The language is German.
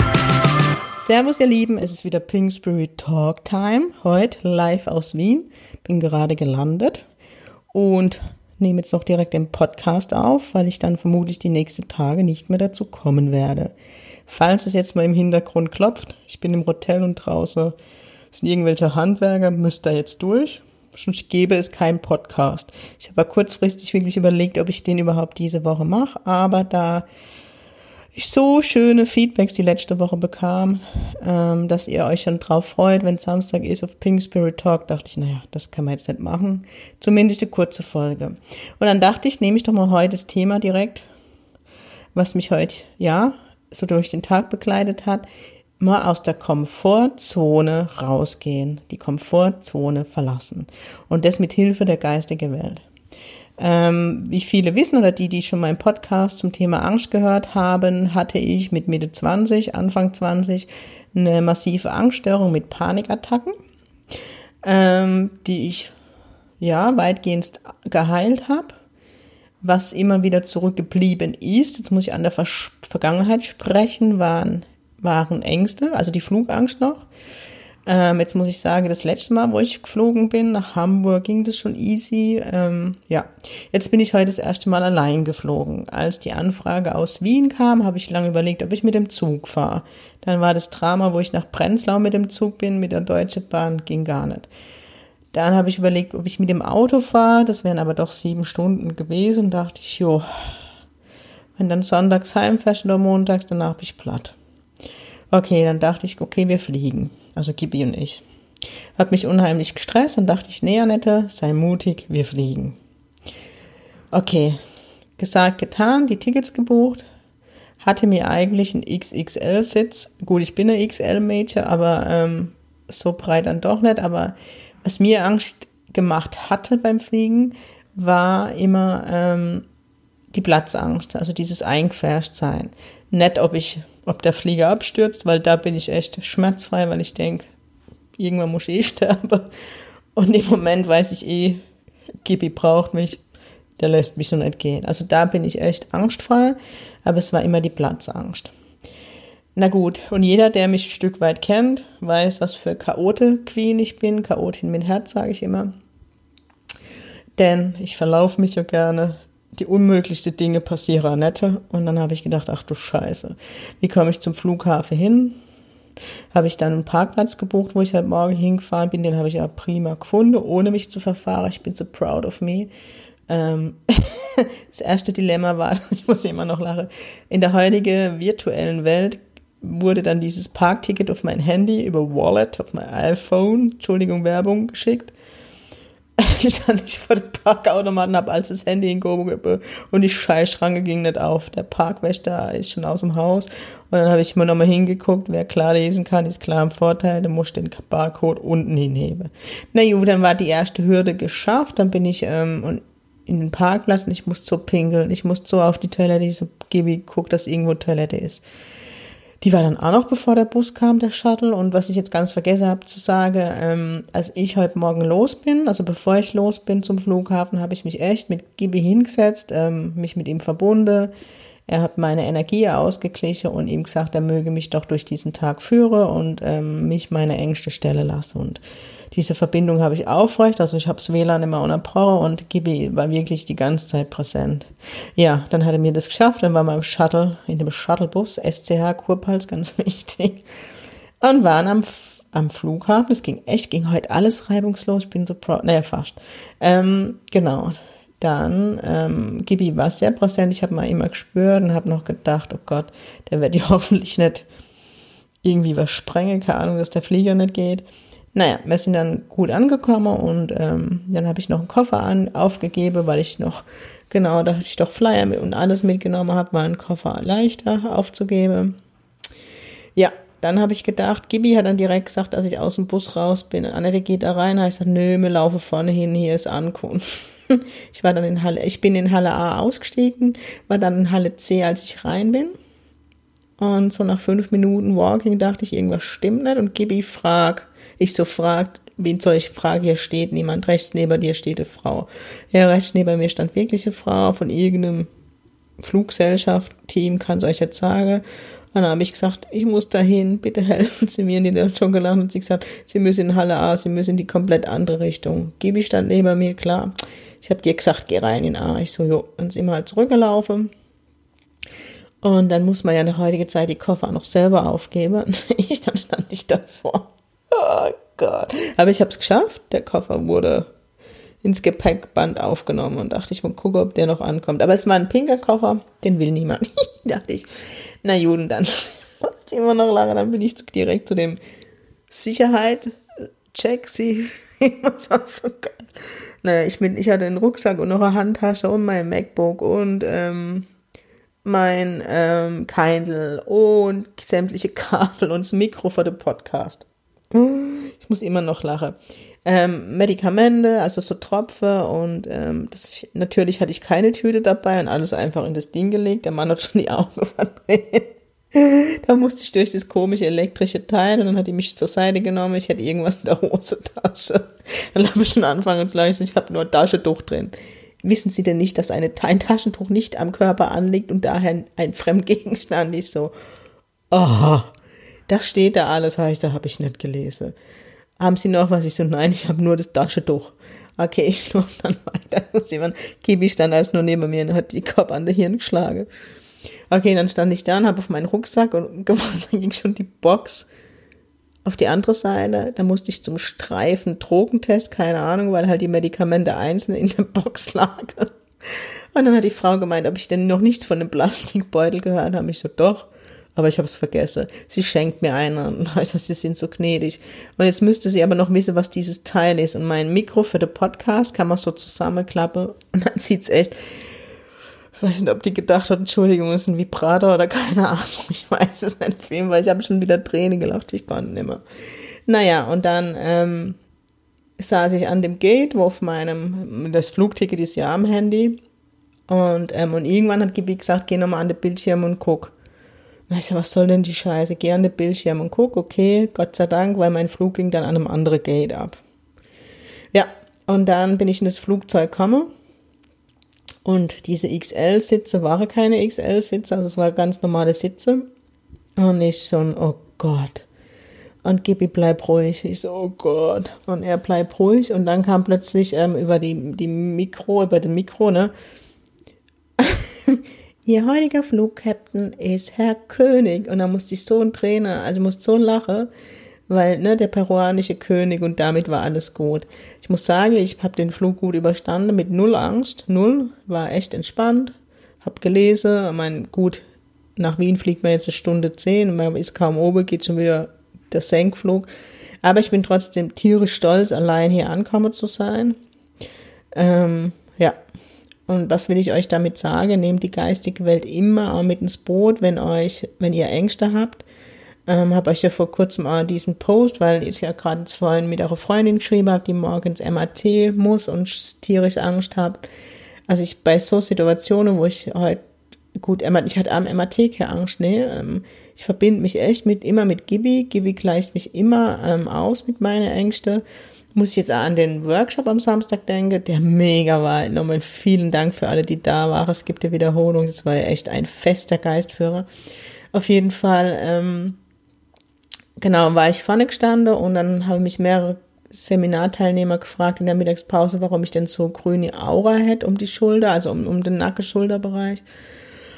Servus ihr Lieben, es ist wieder Pink Spirit Talk Time. Heute live aus Wien. Bin gerade gelandet und nehme jetzt noch direkt den Podcast auf, weil ich dann vermutlich die nächsten Tage nicht mehr dazu kommen werde. Falls es jetzt mal im Hintergrund klopft, ich bin im Hotel und draußen sind irgendwelche Handwerker, müsst ihr jetzt durch. Sonst gäbe es keinen Podcast. Ich habe kurzfristig wirklich überlegt, ob ich den überhaupt diese Woche mache, aber da so schöne Feedbacks die letzte Woche bekam, ähm, dass ihr euch schon drauf freut, wenn Samstag ist auf Pink Spirit Talk, dachte ich, naja, das kann man jetzt nicht machen. Zumindest eine kurze Folge. Und dann dachte ich, nehme ich doch mal heute das Thema direkt, was mich heute, ja, so durch den Tag begleitet hat, mal aus der Komfortzone rausgehen, die Komfortzone verlassen. Und das mit Hilfe der geistigen Welt. Ähm, wie viele wissen oder die, die schon meinen Podcast zum Thema Angst gehört haben, hatte ich mit Mitte 20, Anfang 20 eine massive Angststörung mit Panikattacken, ähm, die ich ja weitgehend geheilt habe. Was immer wieder zurückgeblieben ist, jetzt muss ich an der Ver Vergangenheit sprechen, waren, waren Ängste, also die Flugangst noch. Ähm, jetzt muss ich sagen, das letzte Mal, wo ich geflogen bin nach Hamburg, ging das schon easy. Ähm, ja, jetzt bin ich heute das erste Mal allein geflogen. Als die Anfrage aus Wien kam, habe ich lange überlegt, ob ich mit dem Zug fahre. Dann war das Drama, wo ich nach Prenzlau mit dem Zug bin, mit der Deutschen Bahn, ging gar nicht. Dann habe ich überlegt, ob ich mit dem Auto fahre. Das wären aber doch sieben Stunden gewesen. dachte ich, jo, wenn dann sonntags heimfährst oder montags, danach bin ich platt. Okay, dann dachte ich, okay, wir fliegen also Gibi und ich. Hat mich unheimlich gestresst und dachte ich, nee, Annette, sei mutig, wir fliegen. Okay, gesagt, getan, die Tickets gebucht, hatte mir eigentlich einen XXL-Sitz. Gut, ich bin eine XL-Major, aber ähm, so breit dann doch nicht. Aber was mir Angst gemacht hatte beim Fliegen, war immer ähm, die Platzangst, also dieses Eingefärscht-Sein. Nicht, ob ich ob der Flieger abstürzt, weil da bin ich echt schmerzfrei, weil ich denke, irgendwann muss ich eh sterben. Und im Moment weiß ich eh, Gibi braucht mich, der lässt mich so nicht gehen. Also da bin ich echt angstfrei, aber es war immer die Platzangst. Na gut, und jeder, der mich ein Stück weit kennt, weiß, was für Chaote-Queen ich bin. Chaotin mit Herz, sage ich immer. Denn ich verlaufe mich ja gerne die unmöglichste Dinge passieren nette. Und dann habe ich gedacht, ach du Scheiße, wie komme ich zum Flughafen hin? Habe ich dann einen Parkplatz gebucht, wo ich halt morgen hingefahren bin. Den habe ich ja prima gefunden, ohne mich zu verfahren. Ich bin so proud of me. Ähm das erste Dilemma war, ich muss immer noch lachen, in der heutigen virtuellen Welt wurde dann dieses Parkticket auf mein Handy über Wallet, auf mein iPhone, Entschuldigung, Werbung geschickt. stand ich vor dem Parkautomaten, habe als das Handy in Gobo und die Scheißschranke ging nicht auf. Der Parkwächter ist schon aus dem Haus und dann habe ich mir nochmal hingeguckt, wer klar lesen kann, ist klar im Vorteil, der muss den Barcode unten hinheben. Na gut, dann war die erste Hürde geschafft, dann bin ich ähm, in den Parkplatz und ich muss so pinkeln, ich muss so auf die Toilette, ich so, Gibi, guck, dass irgendwo Toilette ist. Die war dann auch noch, bevor der Bus kam, der Shuttle. Und was ich jetzt ganz vergessen habe zu sagen, ähm, als ich heute Morgen los bin, also bevor ich los bin zum Flughafen, habe ich mich echt mit Gibi hingesetzt, ähm, mich mit ihm verbunden. Er hat meine Energie ausgeglichen und ihm gesagt, er möge mich doch durch diesen Tag führen und ähm, mich meine engste Stelle lassen. Und diese Verbindung habe ich aufrecht, also ich habe das WLAN immer unterbrochen und Gibi war wirklich die ganze Zeit präsent. Ja, dann hat er mir das geschafft, dann waren wir im Shuttle, in dem Shuttlebus, SCH Kurpals, ganz wichtig, und waren am, am Flughafen. Es ging echt, ging heute alles reibungslos, ich bin so proud, naja, fast. Ähm, genau, dann, ähm, Gibi war sehr präsent, ich habe mal immer gespürt und habe noch gedacht, oh Gott, der wird ja hoffentlich nicht irgendwie was sprengen, keine Ahnung, dass der Flieger nicht geht. Naja, wir sind dann gut angekommen und ähm, dann habe ich noch einen Koffer an, aufgegeben, weil ich noch, genau, da ich doch Flyer mit und alles mitgenommen habe, war ein Koffer leichter aufzugeben. Ja, dann habe ich gedacht, Gibi hat dann direkt gesagt, als ich aus dem Bus raus bin, Annette geht da rein, habe ich gesagt, nö, wir laufen vorne hin, hier ist Ankunft. Ich war dann in Halle, ich bin in Halle A ausgestiegen, war dann in Halle C, als ich rein bin. Und so nach fünf Minuten Walking dachte ich, irgendwas stimmt nicht. Und Gibi fragt, ich so fragt, wen soll ich fragen? Hier steht niemand. Rechts neben dir steht eine Frau. Ja, rechts neben mir stand wirklich eine Frau von irgendeinem Fluggesellschaft-Team, kann es euch jetzt sagen. Und dann habe ich gesagt, ich muss dahin, bitte helfen Sie mir. Und die hat schon gelacht und sie gesagt, Sie müssen in Halle A, Sie müssen in die komplett andere Richtung. Gibi stand neben mir, klar. Ich habe dir gesagt, geh rein in A. Ich so, jo, dann sind wir halt zurückgelaufen. Und dann muss man ja in der heutigen Zeit die Koffer noch selber aufgeben. Ich, dann stand ich davor. Oh Gott. Aber ich habe es geschafft. Der Koffer wurde ins Gepäckband aufgenommen und dachte ich mal gucke, ob der noch ankommt. Aber es war ein pinker Koffer, den will niemand. dachte ich, na Juden, dann muss ich immer noch lange, dann bin ich direkt zu dem Sicherheit-Check. Sie, das war so geil. Naja, ich, bin, ich hatte einen Rucksack und noch eine Handtasche und mein MacBook und ähm, mein ähm, Kindle und sämtliche Kabel und das Mikro für den Podcast. Ich muss immer noch lachen. Ähm, Medikamente, also so Tropfe und ähm, das, natürlich hatte ich keine Tüte dabei und alles einfach in das Ding gelegt. Der Mann hat schon die Augen verdreht. da musste ich durch das komische elektrische Teil und dann hat die mich zur Seite genommen. Ich hatte irgendwas in der Hosentasche. Dann habe ich schon angefangen zu leisten. Ich habe nur Taschentuch drin. Wissen Sie denn nicht, dass eine, ein Taschentuch nicht am Körper anliegt und daher ein Fremdgegenstand ist? So, aha, das steht da alles, heißt, da habe ich nicht gelesen. Haben Sie noch was? Ich so, nein, ich habe nur das Taschentuch. Okay, ich laufe dann weiter. Muss jemand, Kibi stand als nur neben mir und hat die Kopf an der Hirn geschlagen. Okay, dann stand ich da und habe auf meinen Rucksack und dann ging schon die Box auf die andere Seite, da musste ich zum Streifen Drogentest, keine Ahnung, weil halt die Medikamente einzeln in der Box lagen. Und dann hat die Frau gemeint, ob ich denn noch nichts von dem Plastikbeutel gehört habe. Ich so, doch, aber ich habe es vergessen. Sie schenkt mir einen heißt, sie sind so gnädig. Und jetzt müsste sie aber noch wissen, was dieses Teil ist. Und mein Mikro für den Podcast kann man so zusammenklappen und dann sieht's echt ich weiß nicht, ob die gedacht hat, Entschuldigung, ist ein Vibrator oder keine Ahnung. Ich weiß es nicht viel, weil ich habe schon wieder Tränen gelacht, ich konnte nicht mehr. Naja, und dann ähm, saß ich an dem Gate, wo auf meinem, das Flugticket ist ja am Handy. Und, ähm, und irgendwann hat Gibi gesagt, geh nochmal an den Bildschirm und guck. Und ich so, was soll denn die Scheiße? Geh an den Bildschirm und guck, okay, Gott sei Dank, weil mein Flug ging dann an einem anderen Gate ab. Ja, und dann bin ich in das Flugzeug gekommen und diese XL-Sitze waren keine XL-Sitze, also es waren ganz normale Sitze. Und ich so, oh Gott. Und Gibi bleib ruhig. Ich so, oh Gott. Und er bleibt ruhig. Und dann kam plötzlich ähm, über die, die Mikro, über den Mikro, ne? Ihr heutiger Flugkapitän ist Herr König. Und da musste ich so ein Trainer, also musste so lachen weil ne, der peruanische König und damit war alles gut. Ich muss sagen, ich habe den Flug gut überstanden mit null Angst, null, war echt entspannt, habe gelesen, mein gut, nach Wien fliegt man jetzt eine Stunde zehn, man ist kaum oben, geht schon wieder der Senkflug, aber ich bin trotzdem tierisch stolz, allein hier ankommen zu sein. Ähm, und was will ich euch damit sagen? Nehmt die geistige Welt immer auch mit ins Boot, wenn euch, wenn ihr Ängste habt ähm, habe euch ja vor kurzem auch diesen Post, weil ich ja gerade vorhin mit eurer Freundin geschrieben habe, die morgens MAT muss und tierisch Angst habt. Also ich bei so Situationen, wo ich heute gut, ich hatte am MAT keine Angst, ne? Ähm, ich verbinde mich echt mit immer mit Gibi. Gibi gleicht mich immer ähm, aus mit meinen Ängsten. Muss ich jetzt an den Workshop am Samstag denken, der mega war. Nochmal vielen Dank für alle, die da waren. Es gibt eine Wiederholung. Das war ja echt ein fester Geistführer. Auf jeden Fall, ähm, genau, war ich vorne gestanden und dann haben mich mehrere Seminarteilnehmer gefragt in der Mittagspause, warum ich denn so grüne Aura hätte um die Schulter, also um, um den Nacken-Schulterbereich.